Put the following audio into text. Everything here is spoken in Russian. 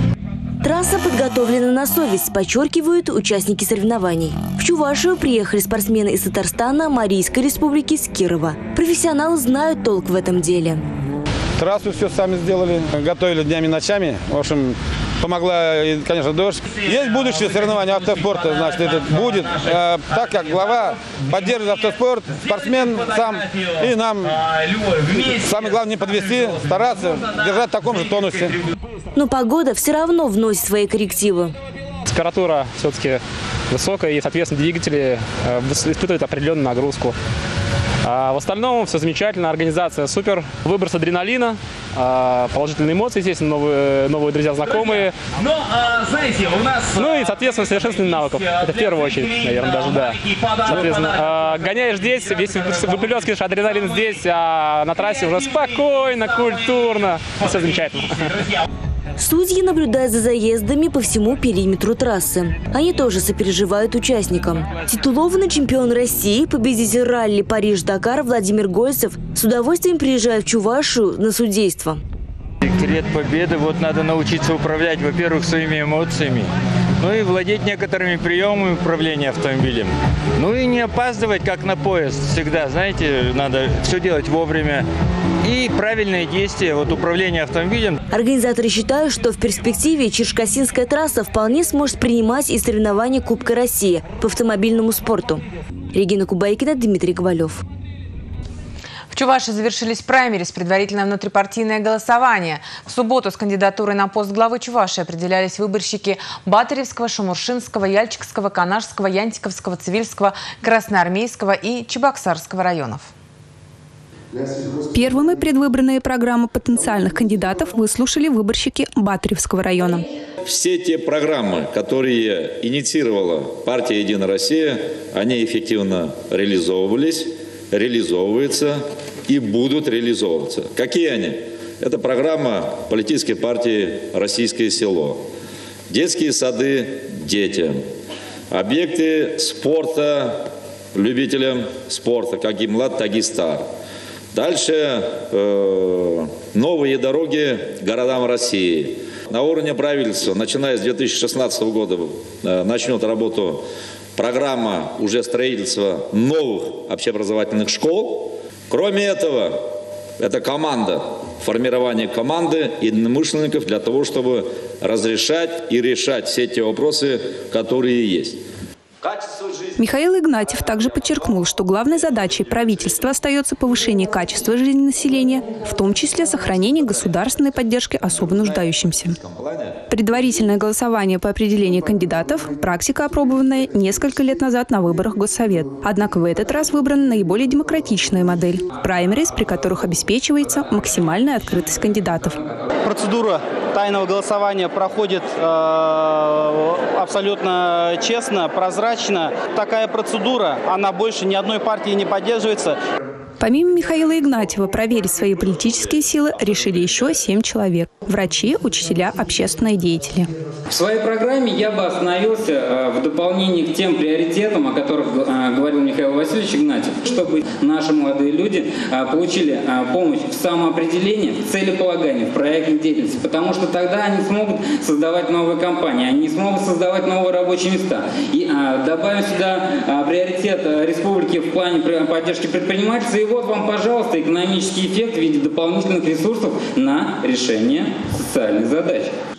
Трасса подготовлена на совесть, подчеркивают участники соревнований. В Чувашию приехали спортсмены из Татарстана, Марийской республики, с Кирова. Профессионалы знают толк в этом деле. Трассу все сами сделали, готовили днями ночами. В общем, помогла, конечно, дождь. Есть будущее соревнования автоспорта, значит, это будет. Э, так как глава поддерживает автоспорт, спортсмен сам и нам самое главное не подвести, стараться держать в таком же тонусе. Но погода все равно вносит свои коррективы. Температура все-таки высокая, и, соответственно, двигатели э, испытывают определенную нагрузку. А в остальном все замечательно, организация супер, выброс адреналина, а, положительные эмоции, естественно, новые, новые друзья, знакомые. Но, а, знаете, у нас... Ну и, соответственно, совершенствование навыков. Это в первую очередь, наверное, даже, да. Соответственно, а, гоняешь здесь, весь выплескиваешь адреналин здесь, а на трассе уже спокойно, культурно. Все замечательно. Судьи наблюдают за заездами по всему периметру трассы. Они тоже сопереживают участникам. Титулованный чемпион России, победитель ралли Париж-Дакар Владимир Гольцев с удовольствием приезжает в Чувашию на судейство. Секрет победы, вот надо научиться управлять, во-первых, своими эмоциями, ну и владеть некоторыми приемами управления автомобилем. Ну и не опаздывать, как на поезд всегда, знаете, надо все делать вовремя. И правильное действие, вот управление автомобилем. Организаторы считают, что в перспективе Чешкосинская трасса вполне сможет принимать и соревнования Кубка России по автомобильному спорту. Регина Кубайкина, Дмитрий Ковалев. В Чувашии завершились праймерис, предварительное внутрипартийное голосование. В субботу с кандидатурой на пост главы Чувашии определялись выборщики Батаревского, Шамуршинского, Яльчикского, Канашского, Янтиковского, Цивильского, Красноармейского и Чебоксарского районов. Первыми предвыборные программы потенциальных кандидатов выслушали выборщики Батаревского района. Все те программы, которые инициировала партия «Единая Россия», они эффективно реализовывались реализовываются и будут реализовываться. Какие они? Это программа политической партии «Российское село», детские сады детям, объекты спорта любителям спорта, как и млад, так и. Дальше э, новые дороги городам России. На уровне правительства, начиная с 2016 года, э, начнет работу программа уже строительства новых общеобразовательных школ. Кроме этого, это команда, формирование команды единомышленников для того, чтобы разрешать и решать все те вопросы, которые есть. Михаил Игнатьев также подчеркнул, что главной задачей правительства остается повышение качества жизни населения, в том числе сохранение государственной поддержки особо нуждающимся. Предварительное голосование по определению кандидатов – практика, опробованная несколько лет назад на выборах Госсовет. Однако в этот раз выбрана наиболее демократичная модель – праймерис, при которых обеспечивается максимальная открытость кандидатов. Процедура тайного голосования проходит э, абсолютно честно, прозрачно. Такая процедура, она больше ни одной партии не поддерживается. Помимо Михаила Игнатьева, проверить свои политические силы решили еще семь человек. Врачи, учителя, общественные деятели. В своей программе я бы остановился э, в дополнении к тем приоритетам, о которых э, говорил Михаил Васильевич Игнатьев, чтобы наши молодые люди э, получили помощь в самоопределении, в целеполагании, в проектной деятельности, потому что тогда они смогут создавать новые компании, они смогут создавать новые рабочие места. И добавим сюда приоритет республики в плане поддержки предпринимательства, и вот вам, пожалуйста, экономический эффект в виде дополнительных ресурсов на решение социальных задач.